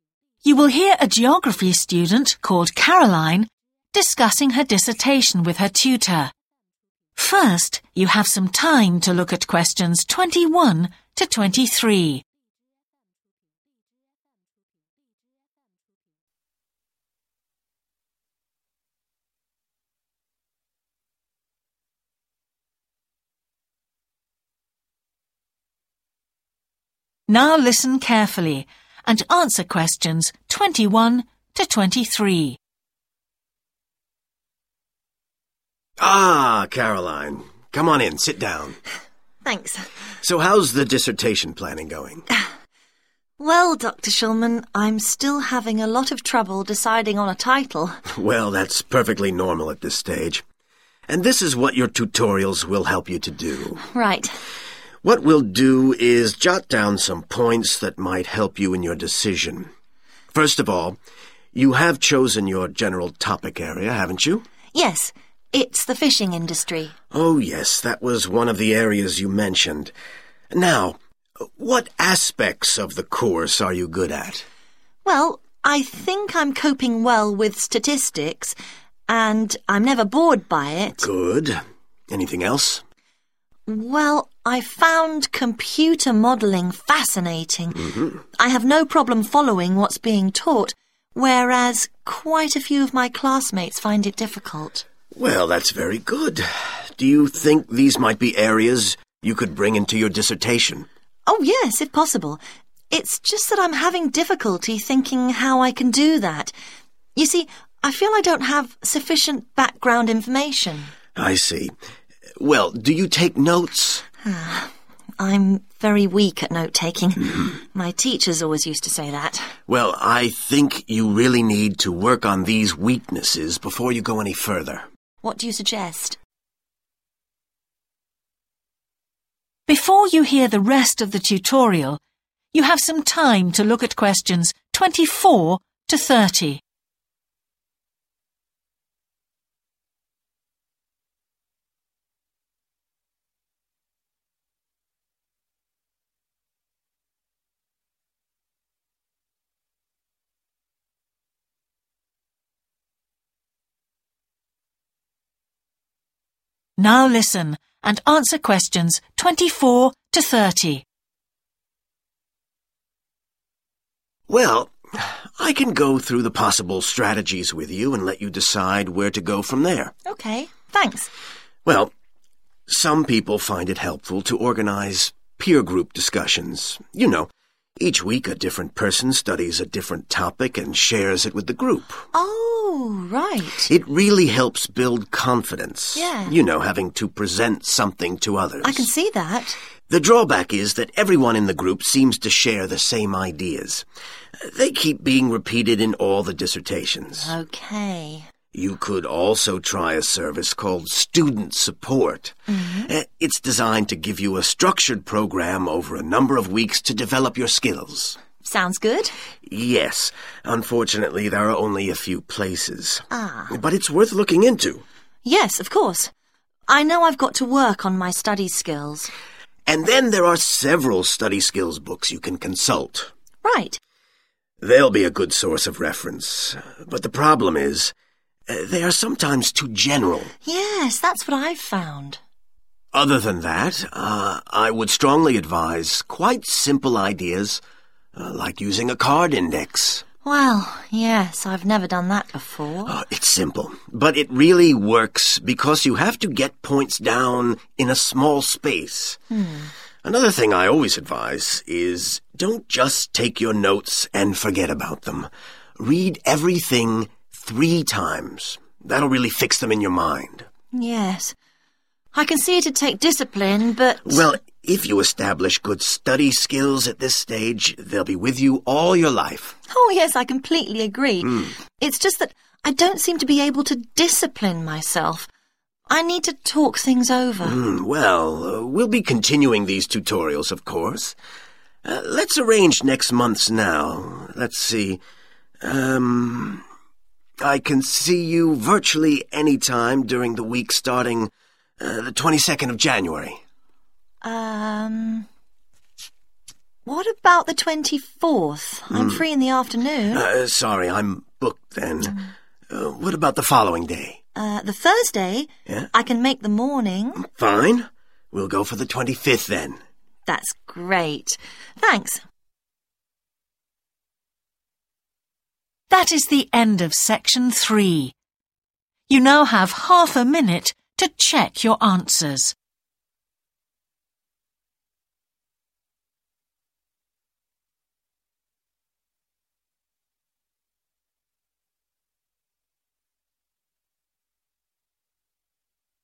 You will hear a geography student called Caroline discussing her dissertation with her tutor. First, you have some time to look at questions 21 to 23. Now listen carefully and answer questions 21 to 23. Ah, Caroline. Come on in, sit down. Thanks. So, how's the dissertation planning going? Well, Dr. Shulman, I'm still having a lot of trouble deciding on a title. Well, that's perfectly normal at this stage. And this is what your tutorials will help you to do. Right. What we'll do is jot down some points that might help you in your decision. First of all, you have chosen your general topic area, haven't you? Yes, it's the fishing industry. Oh, yes, that was one of the areas you mentioned. Now, what aspects of the course are you good at? Well, I think I'm coping well with statistics, and I'm never bored by it. Good. Anything else? Well, I found computer modelling fascinating. I have no problem following what's being taught, whereas quite a few of my classmates find it difficult. Well, that's very good. Do you think these might be areas you could bring into your dissertation? Oh, yes, if possible. It's just that I'm having difficulty thinking how I can do that. You see, I feel I don't have sufficient background information. I see. Well, do you take notes? I'm very weak at note taking. My teachers always used to say that. Well, I think you really need to work on these weaknesses before you go any further. What do you suggest? Before you hear the rest of the tutorial, you have some time to look at questions 24 to 30. Now listen and answer questions 24 to 30. Well, I can go through the possible strategies with you and let you decide where to go from there. Okay, thanks. Well, some people find it helpful to organize peer group discussions. You know, each week a different person studies a different topic and shares it with the group. Oh, right. It really helps build confidence. Yeah. You know, having to present something to others. I can see that. The drawback is that everyone in the group seems to share the same ideas. They keep being repeated in all the Oh, dissertations. Okay. You could also try a service called Student Support. Eh, It's designed to give you a structured program over a number of weeks to develop your skills. Sounds good. Yes, unfortunately, there are only a few places. Ah. But it's worth looking into. Yes, of course. I know I've got to work on my study skills. And then there are several study skills books you can consult. Right. They'll be a good source of reference. But the problem is, uh, they are sometimes too general. Yes, that's what I've found. Other than that, uh, I would strongly advise quite simple ideas, uh, like using a card index. Well, yes, I've never done that before. Uh, it's simple, but it really works because you have to get points down in a small space. Another thing I always advise is don't just take your notes and forget about them. Read everything three times. That'll really fix them in your mind. Yes. I can see it'd take discipline, but. Well, if you establish good study skills at this stage, they'll be with you all your life. Oh, yes, I completely agree. Hmm. It's just that I don't seem to be able to discipline myself. I need to talk things over. Hmm, Well, uh, we'll be continuing these tutorials, of course. Uh, let's arrange next month's now. Let's see. Um, I can see you virtually any time during the week starting uh, the 22nd of January. Um. What about the 24th? I'm free in the afternoon. Hmm. Uh, sorry, I'm booked then. Uh, what about the following day? Uh, the Thursday, Yeah? I can make the morning. Fine. We'll go for the 25th then. That's great. Thanks. That is the end of section three. You now have half a minute to check your answers.